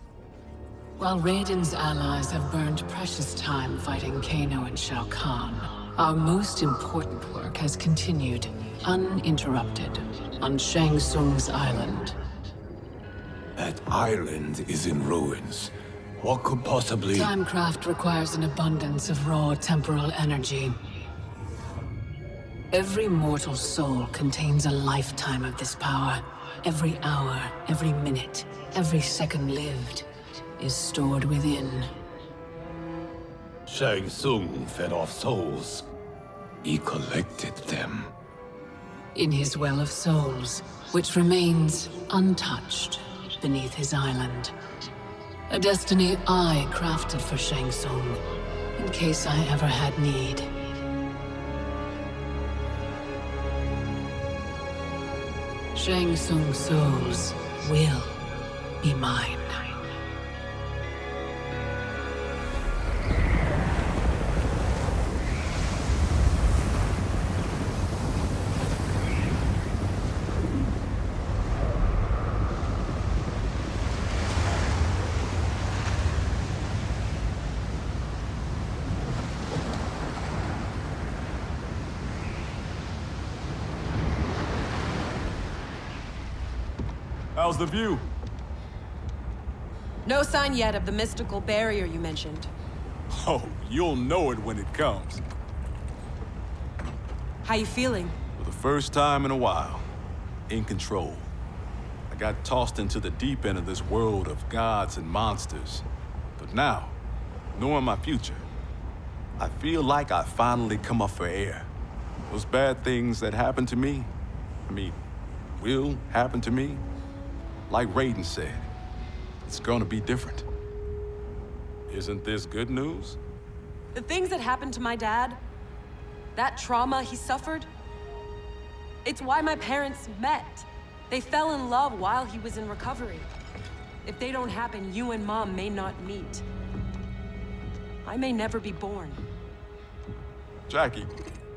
While Raiden's allies have burned precious time fighting Kano and Shao Kahn, our most important work has continued, uninterrupted, on Shang Tsung's island. That island is in ruins. What could possibly... Timecraft requires an abundance of raw temporal energy. Every mortal soul contains a lifetime of this power. Every hour, every minute, every second lived is stored within. Shang Tsung fed off souls. He collected them. In his Well of Souls, which remains untouched beneath his island. A destiny I crafted for Shang Tsung, in case I ever had need. Shang Tsung's souls will be mine. How's the view? No sign yet of the mystical barrier you mentioned. Oh, you'll know it when it comes. How you feeling? For the first time in a while, in control. I got tossed into the deep end of this world of gods and monsters. But now, knowing my future, I feel like I finally come up for air. Those bad things that happened to me, I mean, will happen to me. Like Raiden said, it's gonna be different. Isn't this good news? The things that happened to my dad, that trauma he suffered, it's why my parents met. They fell in love while he was in recovery. If they don't happen, you and Mom may not meet. I may never be born. Jackie,